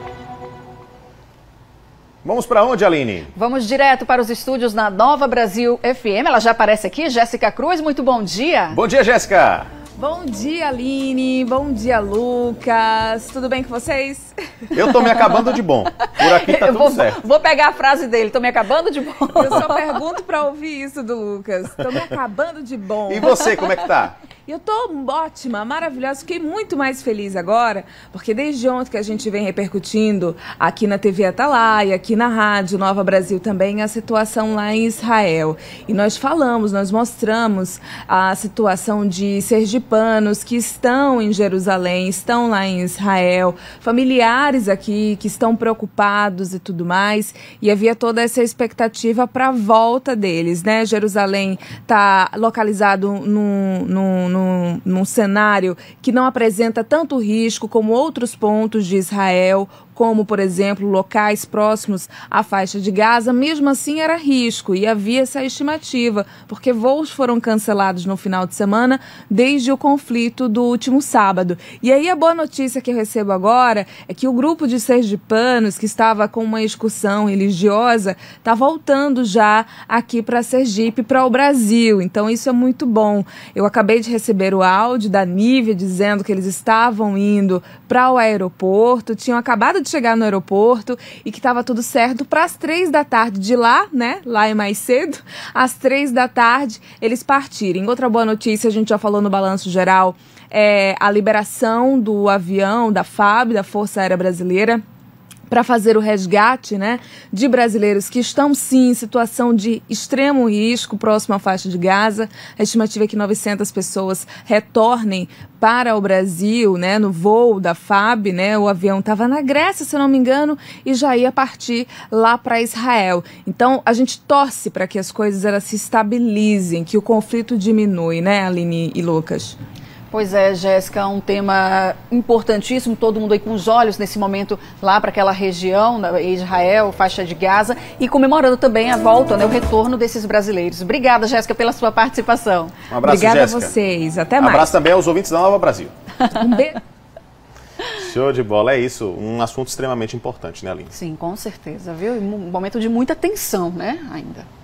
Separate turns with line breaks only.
Vamos para onde, Aline?
Vamos direto para os estúdios na Nova Brasil FM. Ela já aparece aqui, Jéssica Cruz. Muito bom dia.
Bom dia, Jéssica.
Bom dia, Aline. Bom dia, Lucas. Tudo bem com vocês?
Eu tô me acabando de bom. Por aqui tá tudo
vou,
certo.
Vou pegar a frase dele. Tô me acabando de bom.
Eu só pergunto para ouvir isso do Lucas. Tô me acabando de bom.
E você, como é que tá?
Eu tô ótima, maravilhosa. Fiquei muito mais feliz agora, porque desde ontem que a gente vem repercutindo aqui na TV Atalaia, aqui na Rádio Nova Brasil também, a situação lá em Israel. E nós falamos, nós mostramos a situação de sergipanos que estão em Jerusalém, estão lá em Israel, familiares aqui que estão preocupados e tudo mais. E havia toda essa expectativa para a volta deles, né? Jerusalém está localizado num, num num, num cenário que não apresenta tanto risco como outros pontos de Israel, como, por exemplo, locais próximos à faixa de Gaza, mesmo assim era risco e havia essa estimativa, porque voos foram cancelados no final de semana desde o conflito do último sábado. E aí a boa notícia que eu recebo agora é que o grupo de sergipanos que estava com uma excursão religiosa está voltando já aqui para Sergipe, para o Brasil. Então isso é muito bom. Eu acabei de receber o áudio da Nívia dizendo que eles estavam indo para o aeroporto, tinham acabado de chegar no aeroporto e que estava tudo certo para as três da tarde de lá, né? Lá é mais cedo, às três da tarde eles partirem. Outra boa notícia, a gente já falou no balanço geral, é a liberação do avião da FAB, da Força Aérea Brasileira para fazer o resgate né, de brasileiros que estão sim em situação de extremo risco próximo à faixa de Gaza. A estimativa é que 900 pessoas retornem para o Brasil, né, no voo da FAB, né, o avião estava na Grécia, se não me engano, e já ia partir lá para Israel. Então, a gente torce para que as coisas elas se estabilizem, que o conflito diminui, né, Aline e Lucas?
Pois é, Jéssica, um tema importantíssimo, todo mundo aí com os olhos nesse momento lá para aquela região, Israel, faixa de Gaza, e comemorando também a volta, né, o retorno desses brasileiros. Obrigada, Jéssica, pela sua participação.
Um abraço,
Obrigada
Jéssica.
a vocês. Até mais.
Um abraço também aos ouvintes da Nova Brasil.
Um beijo.
Show de bola, é isso. Um assunto extremamente importante, né, Aline?
Sim, com certeza, viu? Um momento de muita tensão, né, ainda.